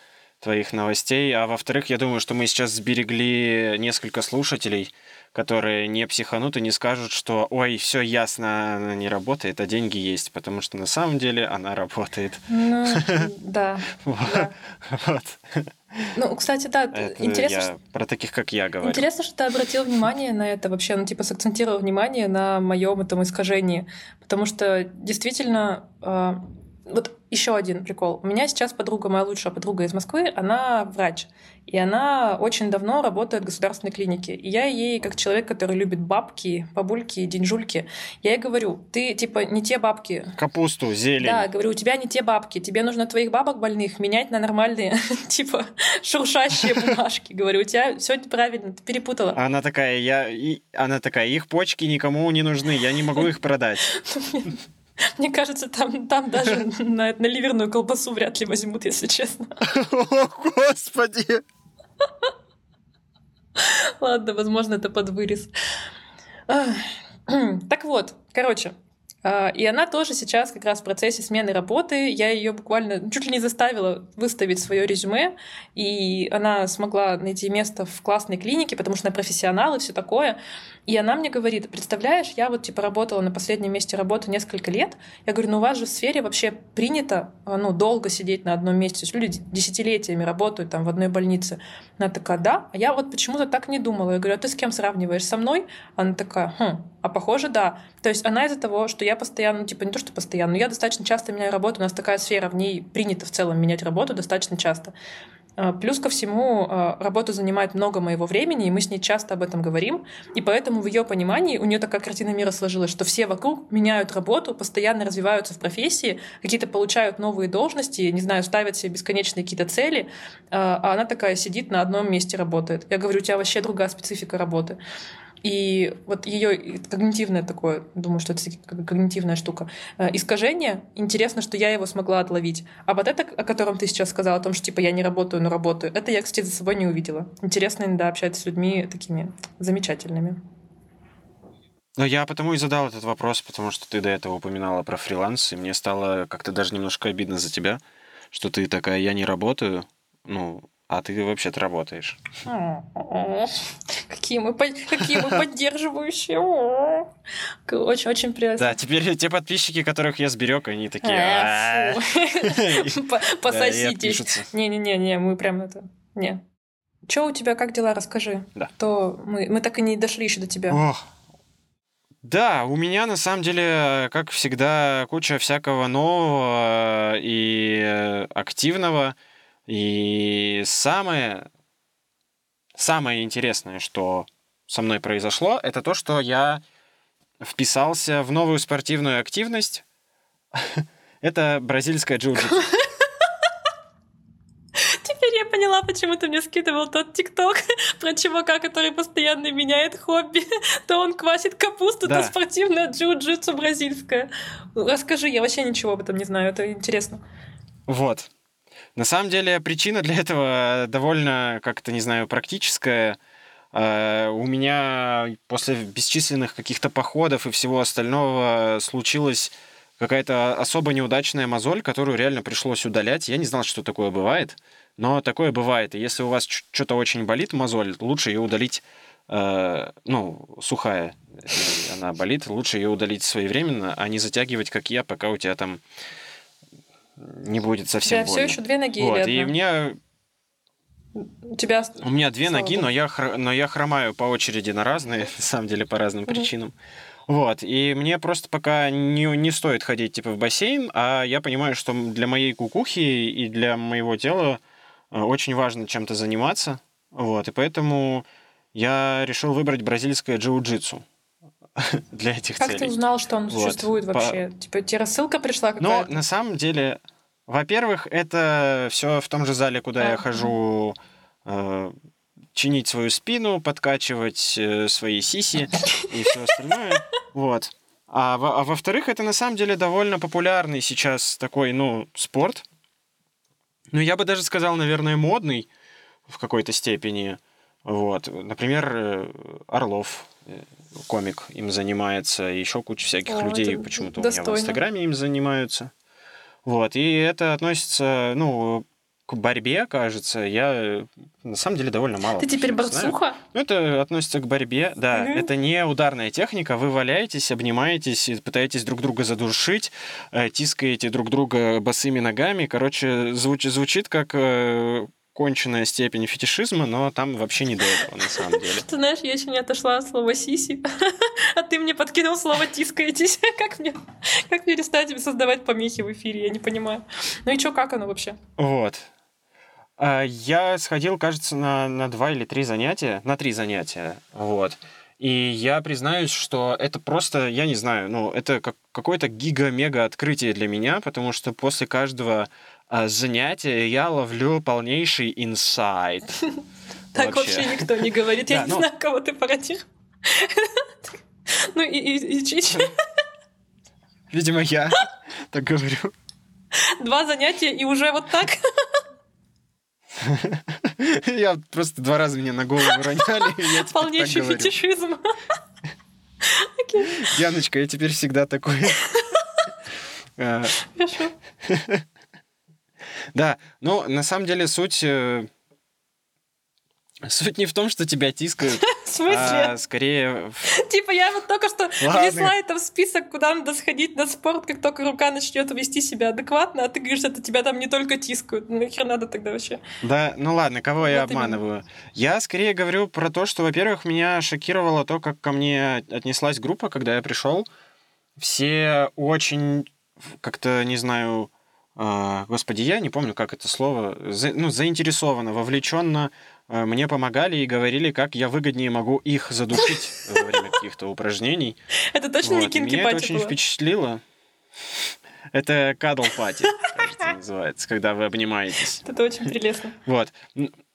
твоих новостей. А во-вторых, я думаю, что мы сейчас сберегли несколько слушателей, которые не психанут и не скажут, что ой, все ясно, она не работает, а деньги есть, потому что на самом деле она работает. Ну, да. Вот. Ну, кстати, да, это интересно. Я про таких, как я, говорю. Интересно, что ты обратил внимание на это вообще, ну, типа, сакцентировал внимание на моем этом искажении. Потому что действительно а, вот еще один прикол. У меня сейчас подруга, моя лучшая подруга из Москвы, она врач. И она очень давно работает в государственной клинике. И я ей, как человек, который любит бабки, бабульки, деньжульки, я ей говорю, ты, типа, не те бабки. Капусту, зелень. Да, говорю, у тебя не те бабки. Тебе нужно твоих бабок больных менять на нормальные, типа, шуршащие бумажки. Говорю, у тебя все правильно, ты перепутала. Она такая, я... Она такая, их почки никому не нужны, я не могу их продать. Мне кажется, там, там даже на, на ливерную колбасу вряд ли возьмут, если честно. О, Господи! Ладно, возможно, это под вырез. Так вот, короче, А, и она тоже сейчас как раз в процессе смены работы. Я ее буквально чуть ли не заставила выставить свое резюме, и она смогла найти место в классной клинике, потому что она профессионал и все такое. И она мне говорит, представляешь, я вот типа работала на последнем месте работы несколько лет. Я говорю, ну у вас же в сфере вообще принято а, ну, долго сидеть на одном месте. То есть люди десятилетиями работают там в одной больнице. Она такая, да, а я вот почему-то так не думала. Я говорю, а ты с кем сравниваешь? Со мной? Она такая, хм, а похоже, да. То есть она из-за того, что я постоянно, ну, типа не то, что постоянно, но я достаточно часто меняю работу, у нас такая сфера, в ней принято в целом менять работу достаточно часто. А, плюс ко всему, а, работа занимает много моего времени, и мы с ней часто об этом говорим. И поэтому в ее понимании у нее такая картина мира сложилась, что все вокруг меняют работу, постоянно развиваются в профессии, какие-то получают новые должности, не знаю, ставят себе бесконечные какие-то цели, а, а она такая сидит на одном месте работает. Я говорю, у тебя вообще другая специфика работы. И вот ее когнитивное такое, думаю, что это когнитивная штука, э, искажение, интересно, что я его смогла отловить. А вот это, о котором ты сейчас сказала, о том, что типа я не работаю, но работаю, это я, кстати, за собой не увидела. Интересно иногда общаться с людьми такими замечательными. Ну, я потому и задал этот вопрос, потому что ты до этого упоминала про фриланс, и мне стало как-то даже немножко обидно за тебя, что ты такая, я не работаю, ну, а ты вообще-то работаешь. Какие мы, какие мы поддерживающие. Очень, очень приятно. Да, теперь те подписчики, которых я сберег, они такие... «А, Пососитесь. Не-не-не, мы прям это... Не. Че у тебя, как дела, расскажи. Да. То мы, мы так и не дошли еще до тебя. Ох. Да, у меня на самом деле, как всегда, куча всякого нового и активного. И самое, самое интересное, что со мной произошло, это то, что я вписался в новую спортивную активность. это бразильская джиу-джитсу. Теперь я поняла, почему ты мне скидывал тот тикток про чувака, который постоянно меняет хобби. То он квасит капусту, да. то спортивная джиу-джитсу бразильская. Расскажи, я вообще ничего об этом не знаю, это интересно. Вот. На самом деле причина для этого довольно, как-то, не знаю, практическая. Э, у меня после бесчисленных каких-то походов и всего остального случилась какая-то особо неудачная мозоль, которую реально пришлось удалять. Я не знал, что такое бывает, но такое бывает. И если у вас что-то очень болит мозоль, лучше ее удалить, э, ну, сухая, она болит, лучше ее удалить своевременно, а не затягивать, как я, пока у тебя там не будет совсем У тебя все еще две ноги вот, или одна? И мне... У тебя... У меня две Слава ноги, но я, хр... но я хромаю по очереди на разные, на самом деле, по разным причинам. Вот, и мне просто пока не, не стоит ходить, типа, в бассейн, а я понимаю, что для моей кукухи и для моего тела э, очень важно чем-то заниматься, вот, и поэтому я решил выбрать бразильское джиу-джитсу. для этих как целей. Как ты узнал, что он вот. существует вообще? По... Типа тебе рассылка пришла какая-то? Ну, на самом деле, во-первых, это все в том же зале, куда а, я хожу э, чинить свою спину, подкачивать э, свои сиси и все остальное. Вот. А, во- а во-вторых, это на самом деле довольно популярный сейчас такой, ну, спорт. Ну, я бы даже сказал, наверное, модный в какой-то степени. Вот. Например, э, Орлов Э, комик им занимается, и еще куча всяких О, людей почему-то у меня в Инстаграме им занимаются. Вот, и это относится, ну, к борьбе, кажется, я на самом деле довольно мало. Ты теперь борцуха? Ну, это относится к борьбе, да. Угу. Это не ударная техника, вы валяетесь, обнимаетесь, пытаетесь друг друга задушить, э, тискаете друг друга босыми ногами. Короче, звуч, звучит как э, конченная степень фетишизма, но там вообще не до этого, на самом деле. Ты знаешь, я еще не отошла от слова «сиси», а ты мне подкинул слово «тискаетесь». как мне, как мне перестать создавать помехи в эфире, я не понимаю. Ну и что, как оно вообще? Вот. А, я сходил, кажется, на, на два или три занятия, на три занятия, вот. И я признаюсь, что это просто, я не знаю, ну, это как какое-то гига-мега открытие для меня, потому что после каждого занятия я ловлю полнейший инсайт. Так вообще никто не говорит. Я не ну знаю, кого ты породил. Ну и Чич. Видимо, я так говорю. Два занятия и уже вот так. Я просто два раза меня на голову роняли. Полнейший фетишизм. Яночка, я теперь всегда такой. Э, Хорошо. Да, ну, на самом деле суть... э, Суть не в том, что тебя тискают, В смысле? а скорее... Типа я вот только что внесла это в список, куда надо сходить на спорт, как только рука начнет вести себя адекватно, а ты говоришь, что тебя там не только тискают. Ну, Нахер надо тогда вообще? Да, ну ладно, кого я именно. обманываю? Я скорее говорю про то, что, во-первых, меня шокировало то, как ко мне отнеслась группа, когда я пришел. Все очень как-то, не знаю, господи, я не помню, как это слово, за- ну, заинтересованно, вовлеченно а, мне помогали и говорили, как я выгоднее могу их задушить во время каких-то упражнений. Это точно не Вот, и Меня это очень впечатлило. Это кадл пати, кажется, называется, когда вы обнимаетесь. Это очень прелестно. Вот.